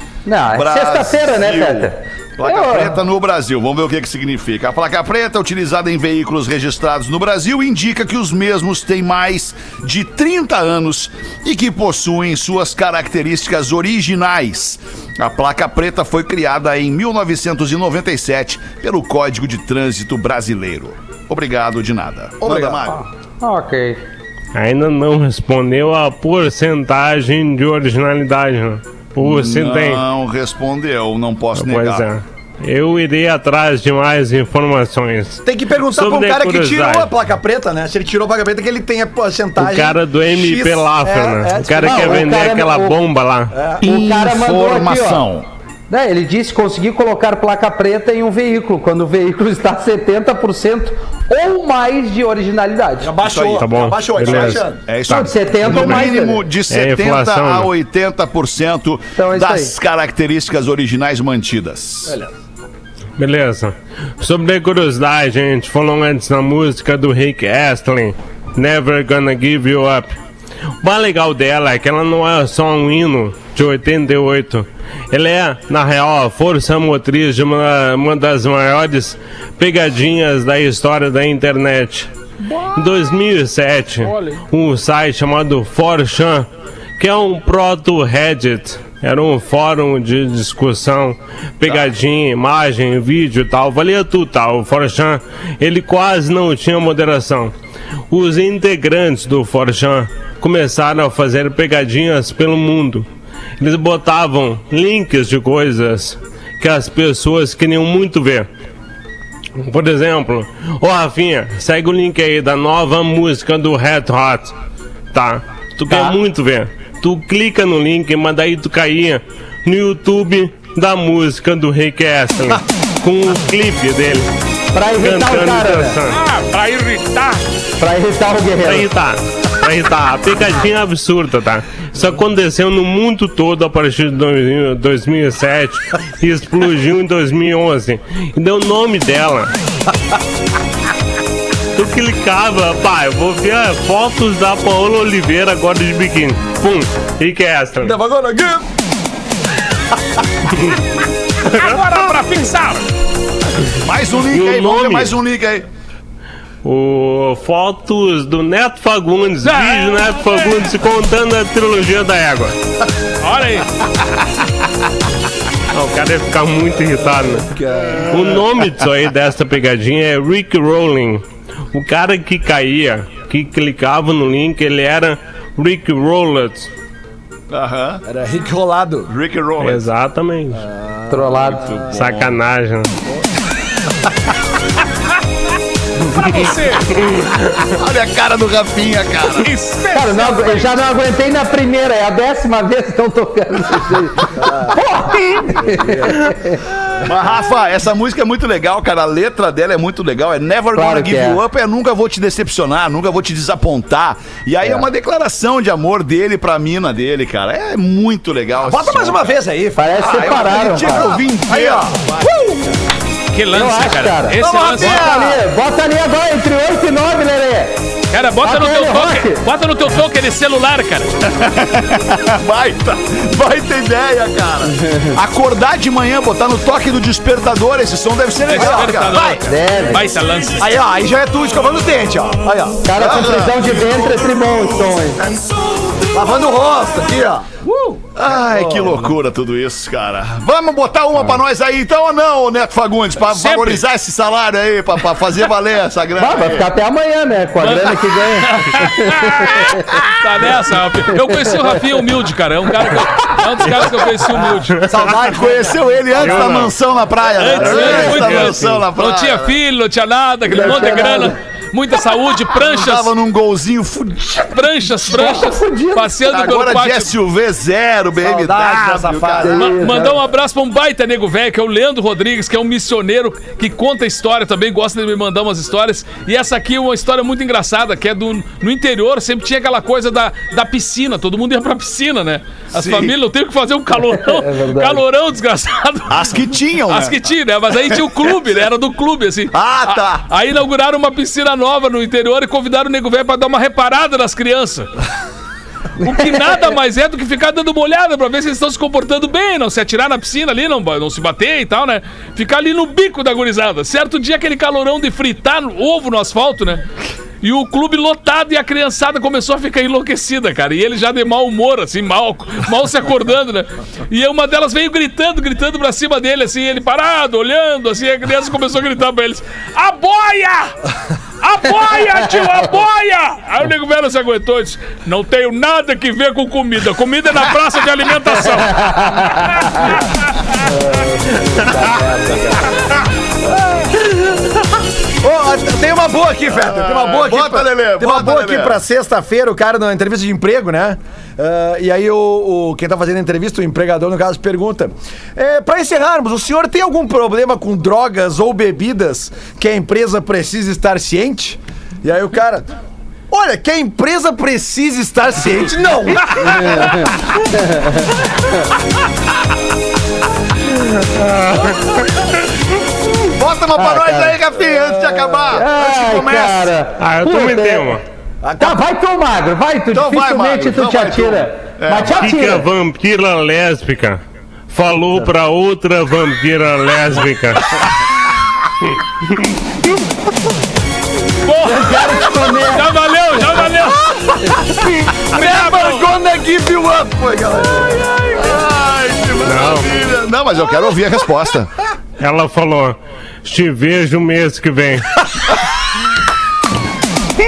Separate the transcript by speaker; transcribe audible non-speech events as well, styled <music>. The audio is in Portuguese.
Speaker 1: Não, é sexta-feira, né, Peter?
Speaker 2: Placa
Speaker 1: Eu-
Speaker 2: preta no Brasil. Vamos ver o que, que significa. A placa preta, utilizada em veículos registrados no Brasil, indica que os mesmos têm mais de 30 anos e que possuem suas características originais. A placa preta foi criada em 1997 pelo Código de Trânsito Brasileiro. Obrigado de nada. Manda, Mário.
Speaker 1: Ok.
Speaker 3: Ainda não respondeu a porcentagem de originalidade, né? Você tem.
Speaker 2: Não respondeu, não posso
Speaker 3: Pois
Speaker 2: negar.
Speaker 3: é. Eu irei atrás de mais informações.
Speaker 4: Tem que perguntar pra um cara que tirou a placa preta, né? Se ele tirou a placa preta, que ele tem a porcentagem.
Speaker 3: O cara do MP
Speaker 4: X.
Speaker 3: Laffer,
Speaker 4: É,
Speaker 3: né?
Speaker 4: é,
Speaker 3: o cara
Speaker 1: não,
Speaker 3: quer
Speaker 1: o
Speaker 3: vender
Speaker 1: cara-
Speaker 3: aquela
Speaker 1: o-
Speaker 3: bomba lá.
Speaker 1: O cara mandou aqui, ó.
Speaker 2: Informação.
Speaker 1: Né, ele disse conseguir colocar placa preta em um veículo, quando o veículo está 70% ou mais de originalidade.
Speaker 4: Já baixou,
Speaker 3: Tá bom,
Speaker 4: já baixou, tá baixando.
Speaker 2: É isso
Speaker 1: Não, de 70 ou mais.
Speaker 2: mínimo
Speaker 1: né?
Speaker 2: de
Speaker 3: É
Speaker 2: 70
Speaker 3: inflação,
Speaker 2: a
Speaker 3: né?
Speaker 2: 80%
Speaker 1: Então é
Speaker 2: das
Speaker 1: aí.
Speaker 2: características originais mantidas.
Speaker 3: Beleza. Sobre curiosidade, a gente falou antes na música do Rick Astley, Never Gonna Give You Up. O mais legal dela é que ela não é só um hino de 88. Ela é, na real, a força motriz de uma, uma das maiores pegadinhas da história da internet. Em 2007, um site chamado 4chan, que é um proto-Reddit, era um fórum de discussão, pegadinha, imagem, vídeo e tal, valia tudo tal. O 4chan, ele quase não tinha moderação. Os integrantes do 4chan começaram a fazer pegadinhas pelo mundo. Eles botavam links de coisas que as pessoas queriam muito ver. Por exemplo, ô Rafinha, segue o link aí da nova música do Red Hot. Tá? Tu quer muito ver. Tu clica no link, mas daí tu caía no YouTube da música do Rick Astley. <laughs> com o clipe dele.
Speaker 1: Pra irritar o
Speaker 3: Cantando
Speaker 1: cara,
Speaker 3: e
Speaker 1: né?
Speaker 5: Ah, pra irritar.
Speaker 1: Pra irritar o
Speaker 3: Pra
Speaker 1: guerreiro.
Speaker 3: irritar. Pra irritar. A pegadinha é absurda, tá? Isso aconteceu no mundo todo a partir de dois- 2007 e explodiu em 2011. E deu o nome dela. tu clicava, eu vou ver fotos da Paola Oliveira agora de biquíni. Pum, Rick Astley.
Speaker 5: Agora pra fixar.
Speaker 2: Mais um link
Speaker 3: E o
Speaker 2: aí, vamos ver
Speaker 3: nome?
Speaker 2: mais um link aí.
Speaker 3: O, fotos do Neto Fagundes,
Speaker 5: Ah,
Speaker 3: vídeo Neto
Speaker 5: é.
Speaker 3: Fagundes contando a trilogia da égua.
Speaker 5: Olha aí.
Speaker 3: Ah, o cara ia ficar muito irritado, né? O nome disso aí, dessa pegadinha é Rick Rolling. O cara que caía, que clicava no link, ele era Rick Rollins.
Speaker 2: Aham.
Speaker 4: Era Rick Rolado.
Speaker 2: Rick Rollins.
Speaker 3: Exatamente.
Speaker 1: Trollado.
Speaker 3: Sacanagem.
Speaker 5: Pra você.
Speaker 2: Olha a cara do Rafinha, cara.
Speaker 1: Cara, não eu já não aguentei na primeira, é a décima vez que estão tocando aí.
Speaker 2: Mas, Rafa, essa música é muito legal, cara. A letra dela é muito legal. É Never
Speaker 1: Claro
Speaker 2: Gonna
Speaker 1: que
Speaker 2: Give
Speaker 1: é.
Speaker 2: You Up. É nunca vou te decepcionar, nunca vou te desapontar. E aí é, uma declaração de amor dele pra mina dele, cara. É muito legal.
Speaker 4: Bota mais
Speaker 2: som,
Speaker 4: uma
Speaker 2: cara.
Speaker 4: vez aí.
Speaker 1: Parece que
Speaker 2: Ah, eu-
Speaker 1: separaram,
Speaker 2: tinha que
Speaker 1: cara.
Speaker 2: ouvir inteiro.
Speaker 4: Aí, ó.
Speaker 5: Que
Speaker 1: Eu
Speaker 5: lance,
Speaker 1: acho,
Speaker 5: cara.
Speaker 1: cara.
Speaker 5: Esse
Speaker 4: Vamos,
Speaker 5: lance.
Speaker 1: Bota ali, bota ali agora entre 8 e 9, Lelê.
Speaker 5: Cara, bota no teu toque.
Speaker 1: Rock.
Speaker 5: Bota no teu toque de celular, cara. <laughs>
Speaker 2: Baita, baita ideia, cara. Acordar de manhã, botar no toque do despertador. Esse som deve ser legal, cara. Vai.
Speaker 1: Deve.
Speaker 5: Baita lance.
Speaker 4: Aí, ó. Aí já é tu escovando os dentes, ó. Aí, ó.
Speaker 1: Cara com prisão de ventre é tribom o som, hein?
Speaker 4: Lavando o rosto aqui, ó.
Speaker 2: Ai, que loucura tudo isso, cara. Vamos botar uma pra nós aí, então ou não, Neto Fagundes? Pra
Speaker 5: Sempre.
Speaker 2: valorizar esse salário aí, pra, pra fazer valer essa grana.
Speaker 1: Vai
Speaker 2: aí.
Speaker 1: ficar até amanhã, né? Com a grana que ganha. <laughs>
Speaker 5: Tá nessa, Rafinha. Eu conheci o Rafinha humilde, cara. É um cara que eu- é um dos caras que eu conheci humilde.
Speaker 2: Saudade, conheceu ele antes da mansão na praia, né?
Speaker 5: Antes,
Speaker 2: Antes
Speaker 5: antes,
Speaker 2: da mansão na praia.
Speaker 5: Não tinha filho, não tinha nada, aquele
Speaker 1: Não
Speaker 5: monte de
Speaker 1: tinha
Speaker 5: grana.
Speaker 1: nada.
Speaker 5: Muita saúde, pranchas,
Speaker 2: Tava num golzinho fudido.
Speaker 5: pranchas, pranchas,
Speaker 1: fudido.
Speaker 5: passeando pelo
Speaker 2: Agora de
Speaker 5: pátio.
Speaker 2: SUV zero, BMW.
Speaker 4: Saudade dessa fase.
Speaker 2: cara.
Speaker 5: Ma- mandar um abraço pra um baita nego velho, que é o Leandro Rodrigues, que é um missioneiro que conta história também, gosta de me mandar umas histórias. E essa aqui é uma história muito engraçada, que é do no interior, sempre tinha aquela coisa da, da piscina, todo mundo ia pra piscina, né? As
Speaker 2: Sim.
Speaker 5: famílias não teve que fazer um calorão, <laughs>
Speaker 1: É
Speaker 5: calorão desgraçado.
Speaker 2: As que tinham,
Speaker 5: As
Speaker 2: né?
Speaker 5: que tinha, né? Mas aí tinha o clube, né? Era do clube, assim.
Speaker 2: Ah, tá.
Speaker 5: A- Aí inauguraram uma piscina nova no interior e convidaram o nego velho pra dar uma reparada nas crianças. O que nada mais é do que ficar dando uma olhada pra ver se eles estão se comportando bem, não se atirar na piscina ali, não, não se bater e tal, né? Ficar ali no bico da gurizada. Certo dia, aquele calorão de fritar ovo no asfalto, né? E o clube lotado e a criançada começou a ficar enlouquecida, cara. E ele já de mau humor, assim, mal, mal se acordando, né? E uma delas veio gritando, gritando pra cima dele, assim, ele parado, olhando, assim, a criança começou a gritar pra eles: A boia! A boia, tio, a boia! Aí o nego velho se aguentou e disse: Não tenho nada que ver com comida. Comida é na praça de alimentação. <laughs> <laughs>
Speaker 4: Tem uma boa aqui, Feta. Tem uma boa aqui.
Speaker 2: Bota,
Speaker 4: pra,
Speaker 2: Lelê,
Speaker 4: tem uma boa aqui pra sexta-feira, o cara na entrevista de emprego, né? Ah, e aí o, o- quem tá fazendo a entrevista, o empregador, no caso, pergunta: é, Pra encerrarmos, o senhor tem algum problema com drogas ou bebidas que a empresa precisa estar ciente? E aí o cara. Olha, que a empresa precisa estar ciente, não! <laughs> <laughs> <laughs>
Speaker 2: Bota uma pra nós aí, Rafinha, antes de acabar. antes que
Speaker 1: Ai,
Speaker 2: comece.
Speaker 1: cara.
Speaker 3: Ah, eu também
Speaker 1: é-
Speaker 3: tenho uma.
Speaker 1: Tá, vai tu, Magro, vai tu.
Speaker 2: Então vai,
Speaker 1: Dificilmente
Speaker 2: Magro,
Speaker 1: tu
Speaker 2: então
Speaker 1: te
Speaker 2: vai tu.
Speaker 1: atira.
Speaker 2: É,
Speaker 1: Mas te
Speaker 3: a
Speaker 1: atira.
Speaker 3: vampira lésbica falou pra outra vampira lésbica?
Speaker 1: Quero te comer.
Speaker 5: Já valeu, já valeu. <laughs>
Speaker 4: Never gonna give you up, foi, galera.
Speaker 2: Ai, que maravilha. Não, mas eu quero ouvir a resposta.
Speaker 3: Ela falou: Te vejo mês que vem.